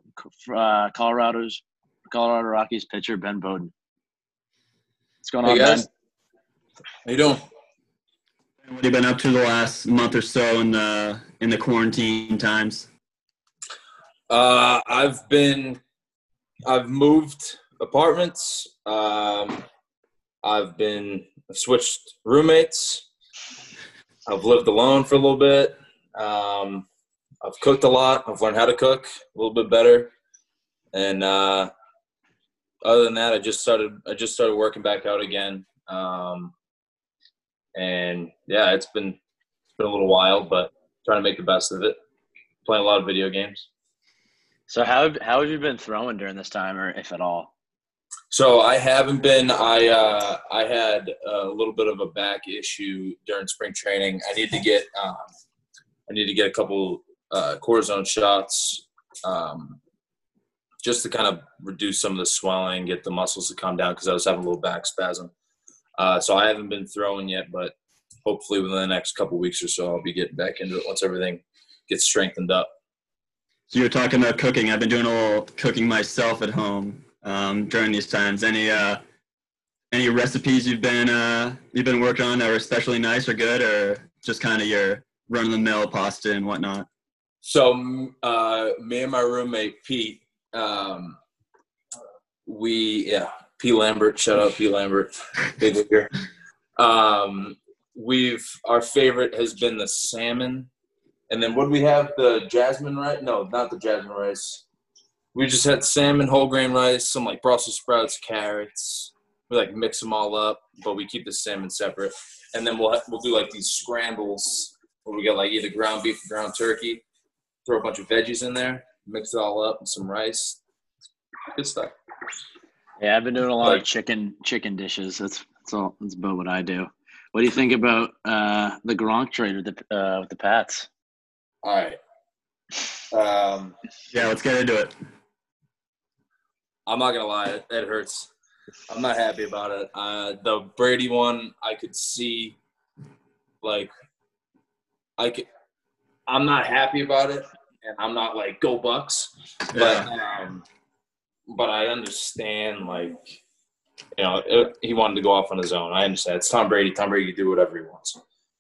uh, Colorado's Colorado Rockies pitcher Ben Bowden. What's going hey on, guys. Ben? How you doing? What have you been up to the last month or so in the in the quarantine times? Uh, I've been, I've moved apartments. Um, I've been I've switched roommates. I've lived alone for a little bit. Um, I've cooked a lot. I've learned how to cook a little bit better, and uh, other than that, I just started. I just started working back out again. Um, and yeah, it's been it's been a little while, but trying to make the best of it. Playing a lot of video games. So how how have you been throwing during this time, or if at all? So I haven't been. I uh, I had a little bit of a back issue during spring training. I need to get um, I need to get a couple uh, cortisone shots um, just to kind of reduce some of the swelling, get the muscles to calm down because I was having a little back spasm. Uh, so I haven't been throwing yet, but hopefully within the next couple weeks or so, I'll be getting back into it once everything gets strengthened up. So you're talking about cooking. I've been doing a little cooking myself at home um, during these times. Any uh, any recipes you've been uh, you've been working on that are especially nice or good, or just kind of your run of the mill pasta and whatnot? So uh, me and my roommate Pete, um, we yeah P. Lambert. Shout out P. Lambert. Big here. Um, we've our favorite has been the salmon, and then what do we have? The jasmine rice? No, not the jasmine rice. We just had salmon, whole grain rice, some like Brussels sprouts, carrots. We like mix them all up, but we keep the salmon separate. And then we'll we'll do like these scrambles where we get like either ground beef or ground turkey. Throw a bunch of veggies in there, mix it all up, and some rice. Good stuff. Yeah, I've been doing a lot like, of chicken chicken dishes. That's that's all. That's about what I do. What do you think about uh, the Gronk trade with the uh, with the Pats? All right. Um, yeah, let's get into it. I'm not gonna lie, it, it hurts. I'm not happy about it. Uh, the Brady one, I could see, like, I could. I'm not happy about it, and I'm not like go Bucks, but. Yeah. Um, but I understand like you know it, he wanted to go off on his own. I understand it's Tom Brady. Tom Brady can do whatever he wants.